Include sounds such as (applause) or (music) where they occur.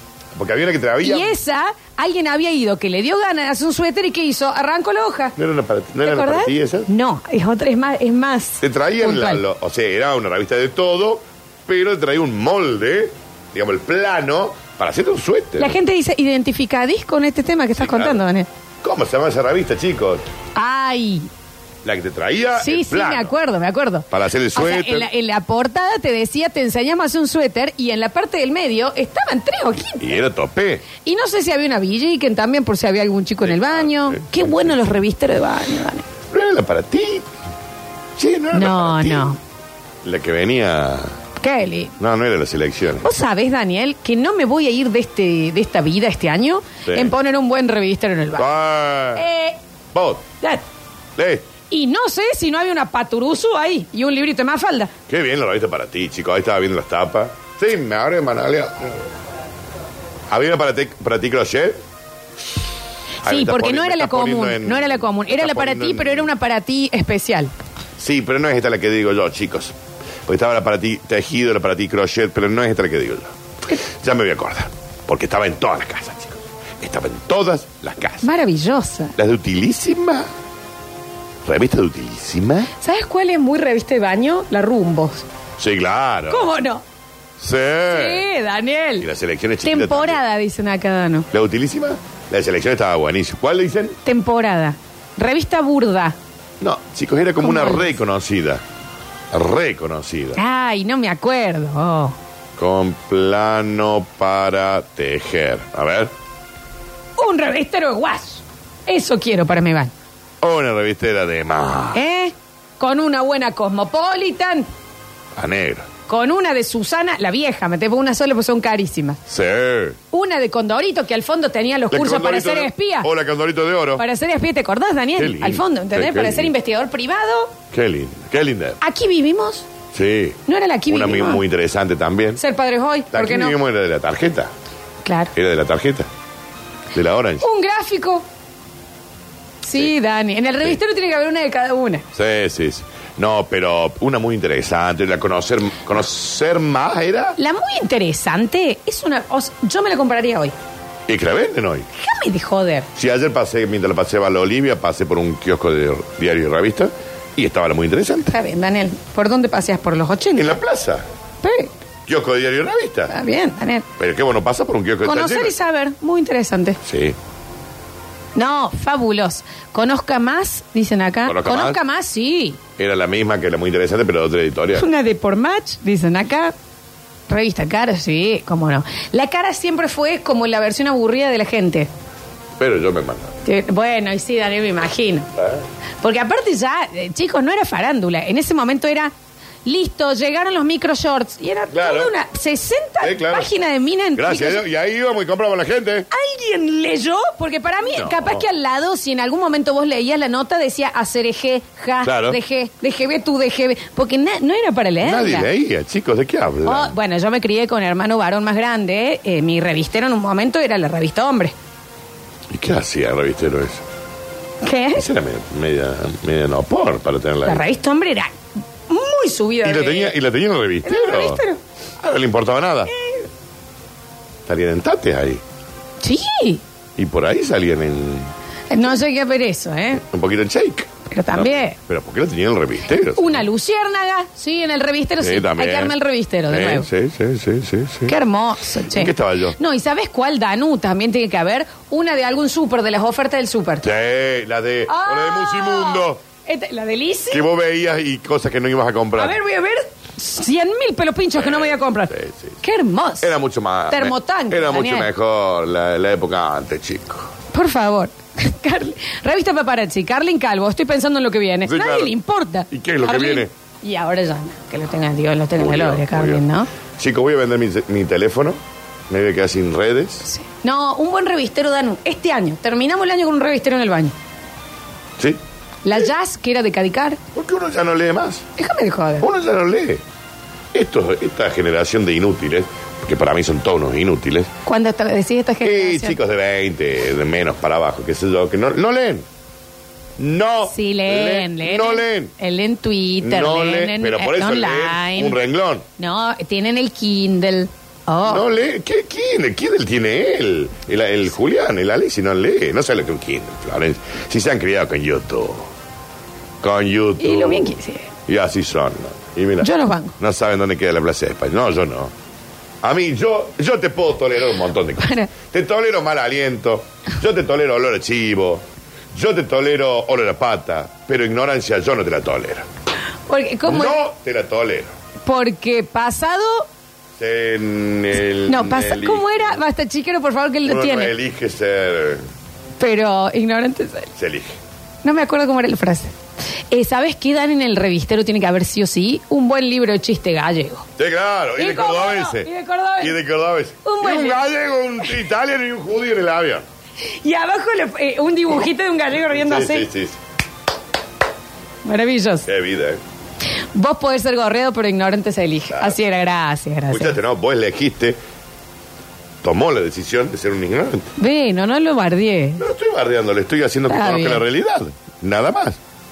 Porque había una que y traía. esa, alguien había ido que le dio ganas de hacer un suéter y ¿qué hizo? Arrancó la hoja. ¿No era una para, no ¿Te era una para acordás? ti esa? No, es otra, es más, es más. Te traían la, puntual. lo- O sea, era una revista de todo, pero te traía un molde, digamos, el plano, para hacerte un suéter. La gente dice, identificadís con este tema que estás Sí, claro. contando, Daniel. ¿Cómo se llama esa revista, chicos? Ay, La que te traía. sí, Ah, el sí, me plano. acuerdo, me acuerdo. Para hacer el O sea, suéter. en, la, en la portada te decía, te enseñamos a hacer un suéter y en la parte del medio estaban tres hojitas. Y era topé. Y no sé si había una Villiquen también, por si había algún chico en el baño. claro, sí. Qué bueno los revisteros de baño, Dani. No era la para ti. Sí, no era la No, para ti. no. La que venía. Kelly. No, no era las elecciones. Vos sabés, Daniel, que no me voy a ir de, este, de esta vida este año Sí. en poner un buen revistero en el baño. Ah. Eh, Vos, eh. ya. le. Y no sé si no había una paturuzu ahí y un librito de más falda. Qué bien la revista para ti, chicos. Ahí estaba viendo las tapas. Sí, me abre Manalia. ¿Había una para ti, para ti crochet? Ahí me Sí, está porque poni- no me era la está poniendo común, en- no era la común. me Era está la para poniendo ti, en- pero era una para ti especial. Sí, pero no es esta la que digo yo, chicos. Porque estaba la para ti tejido, la para ti crochet, pero no es esta la que digo yo. Ya me voy a acordar. Porque estaba en todas las casas, chicos. Estaba en todas las casas. Maravillosa. ¿Las de Utilísima? ¿Revista de Utilísima? ¿Sabes cuál es muy revista de baño? La Rumbos. Sí, claro. ¿Cómo no? Sí. Sí, Daniel. Eh. Y las elecciones chiquitas Temporada, dicen acá, Dano. ¿La utilísima? La de selección estaba buenísima. ¿Cuál le dicen? Temporada. Revista burda. No, chicos, era como ¿Cómo una es? reconocida. Reconocida. Ay, no me acuerdo. Oh. Con plano para tejer. A ver. Un revistero de guas. Eso quiero para mi baño. Una revistera de más. ¿Eh? Con una buena Cosmopolitan. A negro. Con una de Susana, la vieja, me tengo una sola porque son carísimas. Sí. La Una de Condorito, que al fondo tenía los cursos para Condorito ser de- espía. O la Condorito de Oro. Para ser espía, ¿te acordás, Qué Daniel? lindo. Al fondo, ¿entendés? Sí, qué para ser lindo. investigador privado. Qué linda. Qué linda. Aquí vivimos. Sí. No era la que Una muy, vivimos. muy interesante también. Ser padres hoy, ¿por La que qué no? vivimos era de la tarjeta. Claro. Era de la tarjeta. De la Orange. Un gráfico. Sí, Dani. En el revistero tiene que haber una de cada una. Sí, sí, sí. No, pero una muy interesante. La conocer, conocer más era. La muy interesante es una. o sea, yo me la compraría hoy. Y que la venden hoy. Déjame de joder. Si ayer pasé, mientras paseaba a la Olivia, pasé por un kiosco de diario y revista y estaba la muy interesante. Está bien, Daniel. ¿Por dónde paseas? ¿Por los 80? En la plaza, Sí, kiosco de diario y está revista. bien, Daniel. Pero qué bueno, pasa por un kiosco de Conocer y taller. saber, muy interesante. Sí. No, fabuloso. Conozca más, dicen acá. ¿Conozca más? más? sí. Era la misma que la muy interesante, pero de otra editorial. Una de por match, dicen acá. Revista cara, sí, cómo no. La cara siempre fue como la versión aburrida de la gente. Pero yo me mando. ¿eh? Eh, Bueno, y sí, Daniel, me imagino. Porque aparte ya, eh, chicos, no era farándula. En ese momento era, listo, llegaron los micro shorts. Y era Claro. toda una 60 Sí, claro. páginas de mina en Gracias. a micro- Dios. Y ahí íbamos y compramos la gente. ¿Alguien leyó? Porque para mí, No. capaz que al lado, si en algún momento vos leías la nota, decía hacer eje, ja, Claro. deje, dejebe tú, dejebe. Porque na- no era para leer. Nadie leía, chicos. ¿De qué hablan? bueno, yo me crié con hermano varón más grande. eh, mi revistero en un momento era la revista Hombre. ¿Y qué hacía el revistero eso? ¿Qué? Esa era media, media, media no por para tenerla. La ahí. revista Hombre era muy subida. Y la de- tenía, y la tenía en el revistero. En el revistero. Ah, Claro, le importaba nada. Estarían en Tates ahí. Sí. Y por ahí salían en. No llegué a ver eso, ¿eh? Un poquito en shake. Pero también. No, pero ¿por qué lo tenían en el revistero? Una luciérnaga, sí, en el revistero, sí. Hay que armar el revistero de Sí, nuevo. Sí, sí, sí, sí. sí. Qué hermoso, che. ¿En qué estaba yo? No, ¿y sabes cuál, Danu? También tiene que haber una de algún súper, de las ofertas del súper. Sí, la de. Ah. O la de Musimundo. Esta- ¿La de Lizzy? Que vos veías y cosas que no ibas a comprar. A ver, voy a ver 100 mil pelos pinchos que no me voy a comprar. Sí, sí, sí. Qué hermoso. Era mucho más. Termotanque, Era Daniel. mucho mejor la, la época antes, chico. Por favor. (laughs) Carly- Revista Paparazzi, Carlin Calvo, estoy pensando en lo que viene. Sí, Nadie claro. le importa. ¿Y qué es lo que viene? Y ahora ya, que lo tenga Dios, lo tenga en Muy la bien, gloria, muy Carlin, bien. ¿no? Chico, voy a vender mi, mi teléfono. Me voy a quedar sin redes. Sí. No, un buen revistero, Danu. Este año, terminamos el año con un revistero en el baño. ¿Sí? La Jazz, que era de Cadicar, Porque uno ya no lee más. déjame de joder. Uno ya no lee. Esto, esta generación de inútiles, que para mí son todos unos inútiles, Cuando esta- decís esta y generación. chicos de 20, de menos para abajo, qué sé yo, que no, no leen. No. Sí, leen, leen. No leen. El en Twitter, no leen, leen. en- pero por eh, eso online. leen un renglón. No, tienen el Kindle. Oh. (laughs) No lee. ¿Qué, quién, ¿Quién él tiene él? El, el Julián, el Alexi no lee. No sabe lo que un Kindle, Florencia. Si se han criado con YouTube. Con YouTube. Y lo bien que sí. Y así son. ¿no? Y mira, Yo los banco. No saben dónde queda la Plaza de España. No, yo no. A mí, yo, yo te puedo tolerar un montón de cosas. Para. Te tolero mal aliento. Yo te tolero olor a chivo. Yo te tolero olor a pata. Pero ignorancia yo no te la tolero. Porque, ¿cómo es? No te la tolero. Porque pasado. En el- No, pasa, el- ¿cómo era? Basta, chiquero, por favor, que él Uno lo no tiene. elige ser. Pero ignorante es él. Se elige. No me acuerdo cómo era la frase. Eh, ¿Sabes qué dan en el revistero? Tiene que haber sí o sí un buen libro de chiste gallego. Sí, claro. Y, ¿Y de cómo no? cordobense. Y de cordobense. Y de cordobense. Un buen Y un libro. gallego, un italiano y un judío en el avión. Y abajo le- eh, un dibujito de un gallego riendo Sí, así. sí, sí, sí. Maravilloso. Qué vida, eh. Vos podés ser gorreado, pero ignorante se elige. Claro. Así era, gracias, gracias. Escuchate, no, vos elegiste, tomó la decisión de ser un ignorante. Ve, no, no lo bardié. No lo estoy bardeando, le estoy haciendo que Está conozca bien. la realidad. Nada más.